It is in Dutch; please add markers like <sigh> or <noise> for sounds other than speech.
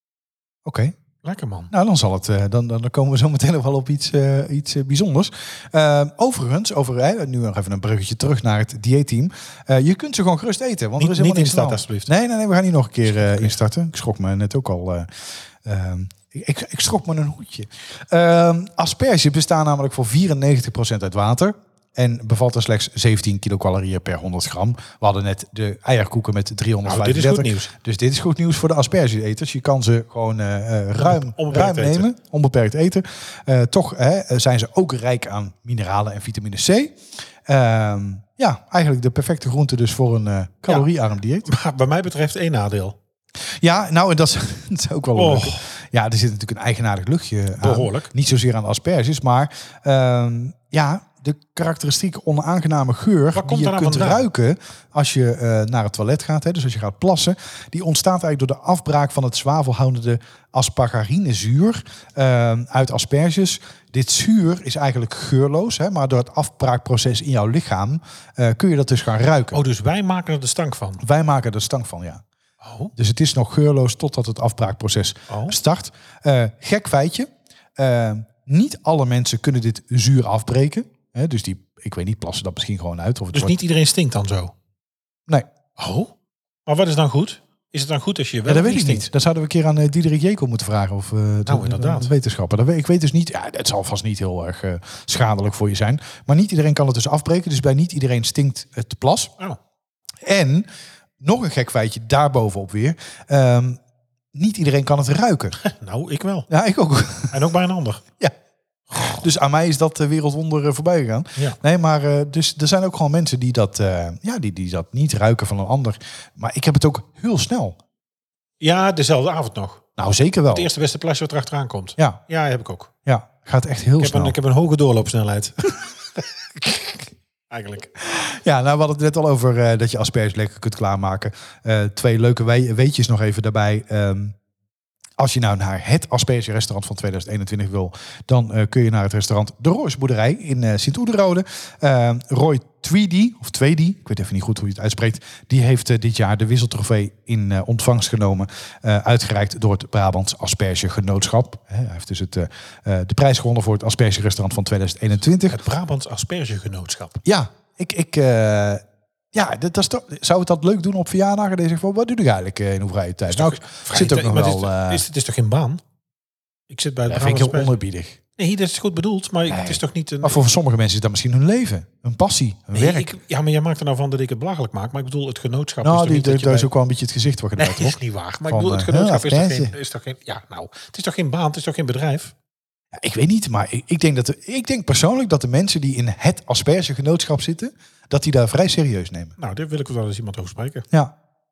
Oké. Ja, lekker man. Nou, dan zal het. eh, dan, dan dan komen we zo meteen nog wel op iets, eh, iets eh, bijzonders. Eh, overigens, over eh, nu nog even een bruggetje terug naar het dieetteam. Eh, je kunt ze gewoon gerust eten, want Niet- er is helemaal niet niks instarten, aan de hand. alsjeblieft. Nee, nee, nee, we gaan hier nog een keer eh instarten. Ik schrok me net ook al. eh, ehm, ik, ik, ik schrok me een hoedje. Ehm asperges bestaan namelijk voor 94% uit water. En bevat er slechts 17 kilocalorieën per 100 gram. We hadden net de eierkoeken met Nou, dit 335. is goed nieuws. Dus dit is goed nieuws voor de aspergeeters. Je kan ze gewoon eh, eh, ruim, Onbeperkt ruim eten. nemen, onbeperkt eten. Eh, toch hè, zijn ze ook rijk aan mineralen en vitamine C. Ehm, ja, eigenlijk de perfecte groente dus voor een eh, caloriearm dieet. <laughs> Maar bij mij betreft één nadeel. Ja, nou en dat is, <laughs> dat is ook wel een Oh. leuke. Ja, er zit natuurlijk een eigenaardig luchtje aan. Behoorlijk. Niet zozeer aan de asperges, maar ehm, ja, de karakteristiek onaangename geur komt die je daar nou kunt vandaan? ruiken als je eh, naar het toilet gaat, hè, dus als je gaat plassen, die ontstaat eigenlijk door de afbraak van het zwavelhoudende aspargarinezuur ehm, uit asperges. Dit zuur is eigenlijk geurloos, hè, maar door het afbraakproces in jouw lichaam eh, kun je dat dus gaan ruiken. Oh, dus wij maken er de stank van. Wij maken er stank van, ja. Oh. Dus het is nog geurloos totdat het afbraakproces Oh. start. Eh, gek feitje. eh, niet alle mensen kunnen dit zuur afbreken. Hè, dus die, ik weet niet, plassen dat misschien gewoon uit. Of het Dus wordt- niet iedereen stinkt dan zo. Nee, Oh. Maar wat is dan goed? Is het dan goed als je wel ja, dat of weet ik stinkt? niet. Dat zouden we een keer aan eh, Diederik Jekel moeten vragen. Of eh, de- Nou, inderdaad. de wetenschapper. Dat we- ik weet dus niet. Ja, dat zal vast niet heel erg eh, schadelijk voor je zijn. Maar niet iedereen kan het dus afbreken. Dus bij niet iedereen stinkt het plas. Oh. En nog een gek feitje daarbovenop weer. ehm, niet iedereen kan het ruiken. <laughs> Nou, ik wel. Ja, ik ook. En ook bij een ander. Ja. Dus aan mij is dat eh, wereldwonder eh, voorbij gegaan. Ja. Nee, maar eh, dus er zijn ook gewoon mensen die dat, eh, ja, die, die dat niet ruiken van een ander. Maar ik heb het ook heel snel. <laughs> Ja, dezelfde avond nog. Nou, zeker wel. Het eerste beste plasje wat erachteraan komt. Ja, Ja, heb ik ook. ja, gaat echt heel Ik heb, snel. een, ik heb een hoge <laughs> doorloopsnelheid. Eigenlijk. Ja, nou, we hadden het net al over eh, dat je asperges lekker kunt klaarmaken. Eh, twee leuke we- weetjes nog even daarbij. Ehm, als je nou naar het aspergerestaurant van 2021 wil, dan eh, kun je naar het restaurant De Roosboerderij in eh Sint-Oederode. Eh, Roy Tweedy, of Tweedy, ik weet even niet goed hoe je het uitspreekt, die heeft eh, dit jaar de wisseltrofee in eh, ontvangst genomen. eh, uitgereikt door het Brabants Aspergegenootschap. Hè, Hij heeft dus het, eh, eh, de prijs gewonnen voor het aspergerestaurant van 2021. Het Brabants Aspergegenootschap. Ja, ik. ik eh, ja, dat, dat is toch, zou het dat leuk doen op verjaardagen? Dat je zegt van, wat doe je eigenlijk eh, in uw vrije tijd? Nou, ik zit ook nog Maar dit wel... is- eh, is, het is toch geen baan? Ik zit bij het dat vind ik Brabants heel Asperge- onerbiedig. Nee, dat is goed bedoeld, maar het is toch niet een... Maar voor sommige mensen is dat misschien hun leven. Hun passie, hun Nee, werk. ik- ja, maar jij maakt er nou van dat ik het belachelijk maak. Maar ik bedoel, het genootschap is nou, toch die, niet daar dat is je bij- ook wel een beetje het gezicht wordt Nee, gedaan, dat is toch? niet waar. Maar Van, ik bedoel, het eh, genootschap is, toch Asperge. geen, is toch geen... Ja, nou, het is toch geen baan, het is toch geen bedrijf? Ja, Ik weet niet, maar ik, ik, denk dat de- ik denk persoonlijk dat de mensen die in het aspergegenootschap zitten, dat die daar vrij serieus nemen. Nou, daar wil ik wel eens iemand over spreken. Ja.